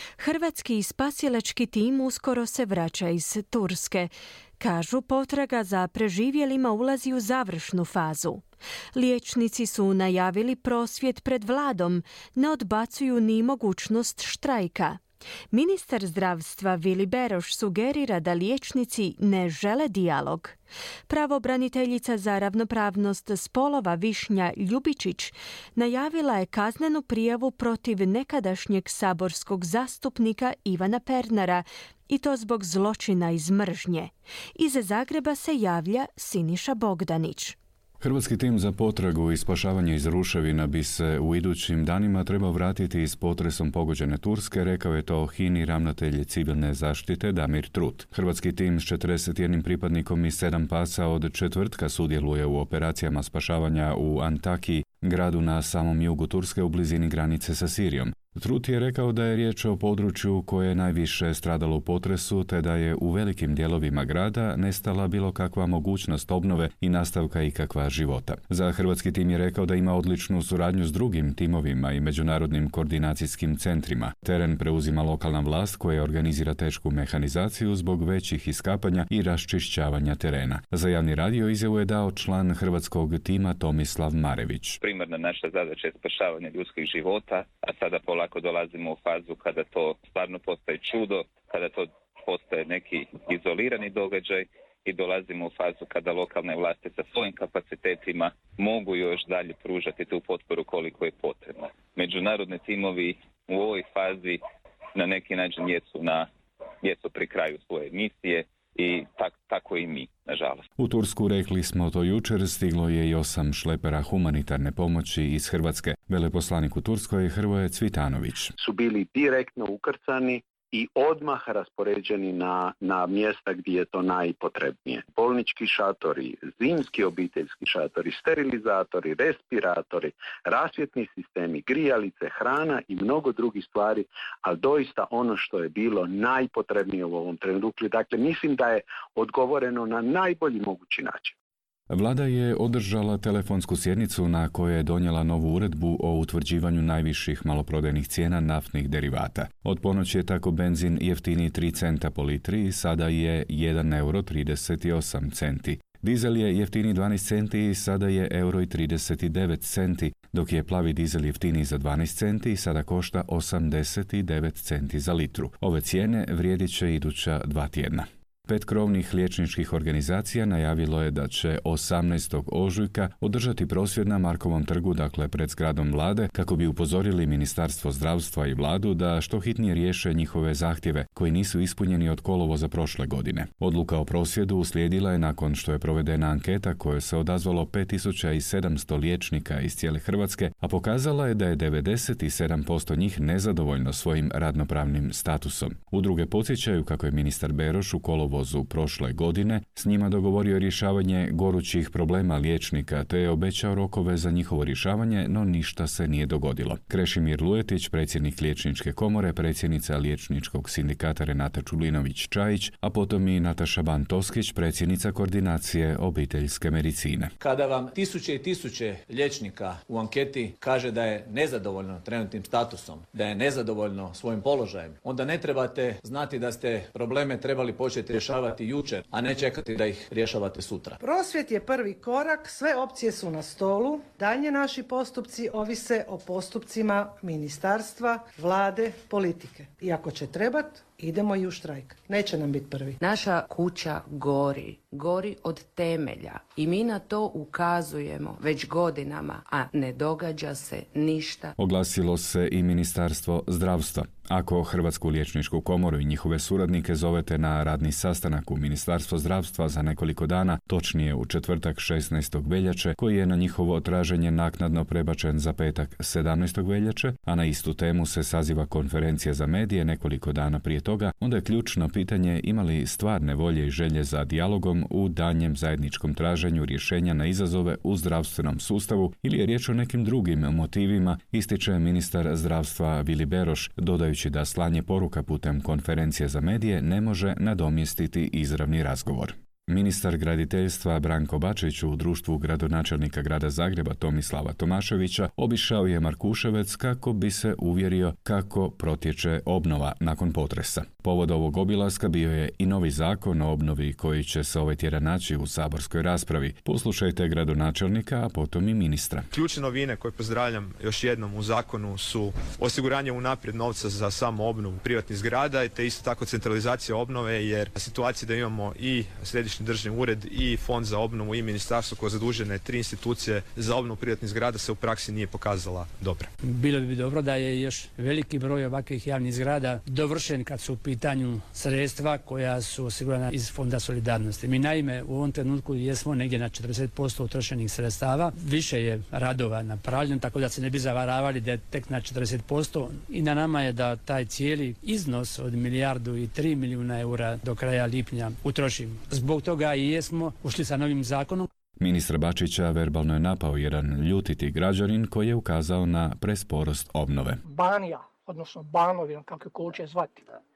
Hrvatski spasilački tim uskoro se vraća iz Turske. Kažu potraga za preživjelima ulazi u završnu fazu. Liječnici su najavili prosvjet pred vladom, ne odbacuju ni mogućnost štrajka. Ministar zdravstva Vili Beroš sugerira da liječnici ne žele dijalog. Pravobraniteljica za ravnopravnost spolova Višnja Ljubičić najavila je kaznenu prijavu protiv nekadašnjeg saborskog zastupnika Ivana Pernara i to zbog zločina iz mržnje. Iza Zagreba se javlja Siniša Bogdanić. Hrvatski tim za potragu i spašavanje iz ruševina bi se u idućim danima trebao vratiti iz potresom pogođene Turske, rekao je to Hini ravnatelj civilne zaštite Damir Trut. Hrvatski tim s 41 pripadnikom i sedam pasa od četvrtka sudjeluje u operacijama spašavanja u Antaki, gradu na samom jugu Turske u blizini granice sa Sirijom. Trut je rekao da je riječ o području koje je najviše stradalo u potresu, te da je u velikim dijelovima grada nestala bilo kakva mogućnost obnove i nastavka ikakva života. Za hrvatski tim je rekao da ima odličnu suradnju s drugim timovima i međunarodnim koordinacijskim centrima. Teren preuzima lokalna vlast koja organizira tešku mehanizaciju zbog većih iskapanja i raščišćavanja terena. Za javni radio izjavu je dao član hrvatskog tima Tomislav Marević. Primarna naša zadaća je spašavanje ljudskih života, a sada pola polako dolazimo u fazu kada to stvarno postaje čudo, kada to postaje neki izolirani događaj i dolazimo u fazu kada lokalne vlasti sa svojim kapacitetima mogu još dalje pružati tu potporu koliko je potrebno. Međunarodni timovi u ovoj fazi na neki način jesu, na, jesu pri kraju svoje misije i tak, tako i mi, nažalost. U Tursku rekli smo to jučer, stiglo je i osam šlepera humanitarne pomoći iz Hrvatske. Veleposlanik u Turskoj Hrvoje Cvitanović. Su bili direktno ukrcani i odmah raspoređeni na, na mjesta gdje je to najpotrebnije. Bolnički šatori, zimski obiteljski šatori, sterilizatori, respiratori, rasvjetni sistemi, grijalice, hrana i mnogo drugih stvari, ali doista ono što je bilo najpotrebnije u ovom trenutku. Dakle, mislim da je odgovoreno na najbolji mogući način. Vlada je održala telefonsku sjednicu na kojoj je donijela novu uredbu o utvrđivanju najviših maloprodajnih cijena naftnih derivata. Od ponoći je tako benzin jeftini 3 centa po litri, sada je 1 euro 38 centi. Dizel je jeftini 12 centi i sada je euro i 39 centi, dok je plavi dizel jeftini za 12 centi i sada košta 89 centi za litru. Ove cijene vrijedit će iduća dva tjedna. Pet krovnih liječničkih organizacija najavilo je da će 18. ožujka održati prosvjed na Markovom trgu, dakle pred zgradom vlade, kako bi upozorili Ministarstvo zdravstva i vladu da što hitnije riješe njihove zahtjeve koji nisu ispunjeni od kolovoza prošle godine. Odluka o prosvjedu uslijedila je nakon što je provedena anketa kojoj se odazvalo 5700 liječnika iz cijele Hrvatske, a pokazala je da je 97% njih nezadovoljno svojim radnopravnim statusom. Udruge podsjećaju kako je ministar Beroš u kolovozu kolovozu prošle godine s njima dogovorio rješavanje gorućih problema liječnika te je obećao rokove za njihovo rješavanje, no ništa se nije dogodilo. Krešimir Lujetić, predsjednik liječničke komore, predsjednica liječničkog sindikata Renata Čulinović-Čajić, a potom i Nataša Ban-Toskić, predsjednica koordinacije obiteljske medicine. Kada vam tisuće i tisuće liječnika u anketi kaže da je nezadovoljno trenutnim statusom, da je nezadovoljno svojim položajem, onda ne trebate znati da ste probleme trebali početi rješavati jučer, a ne čekati da ih rješavate sutra. Prosvjet je prvi korak, sve opcije su na stolu, dalje naši postupci ovise o postupcima ministarstva, vlade, politike. I ako će trebat, idemo i u štrajk. Neće nam biti prvi. Naša kuća gori, gori od temelja i mi na to ukazujemo već godinama, a ne događa se ništa. Oglasilo se i Ministarstvo zdravstva. Ako Hrvatsku liječničku komoru i njihove suradnike zovete na radni sastanak u Ministarstvo zdravstva za nekoliko dana, točnije u četvrtak 16. veljače, koji je na njihovo traženje naknadno prebačen za petak 17. veljače, a na istu temu se saziva konferencija za medije nekoliko dana prije toga, onda je ključno pitanje imali stvarne volje i želje za dijalogom u danjem zajedničkom traženju rješenja na izazove u zdravstvenom sustavu ili je riječ o nekim drugim motivima, ističe ministar zdravstva Vili Beroš, dodajući da slanje poruka putem konferencije za medije ne može nadomjestiti izravni razgovor. Ministar graditeljstva Branko Bačić u društvu gradonačelnika grada Zagreba Tomislava Tomaševića obišao je Markuševec kako bi se uvjerio kako protječe obnova nakon potresa. Povod ovog obilaska bio je i novi zakon o obnovi koji će se ovaj tjedan naći u saborskoj raspravi. Poslušajte gradonačelnika, a potom i ministra. Ključne novine koje pozdravljam još jednom u zakonu su osiguranje unaprijed novca za samu obnovu privatnih zgrada te isto tako centralizacija obnove jer situacija da imamo i središnji državni ured i fond za obnovu i ministarstvo koje zadužene tri institucije za obnovu privatnih zgrada se u praksi nije pokazala dobro. Bilo bi dobro da je još veliki broj ovakvih javnih zgrada dovršen kad su u pitanju sredstva koja su osigurana iz fonda solidarnosti. Mi naime u ovom trenutku jesmo negdje na 40% utrošenih sredstava. Više je radova napravljeno tako da se ne bi zavaravali da je tek na 40% i na nama je da taj cijeli iznos od milijardu i tri milijuna eura do kraja lipnja utrošimo. Zbog toga i jesmo ušli sa novim zakonom. Ministra Bačića verbalno je napao jedan ljutiti građanin koji je ukazao na presporost obnove. Banija, odnosno Banovina, kako je hoće zvati,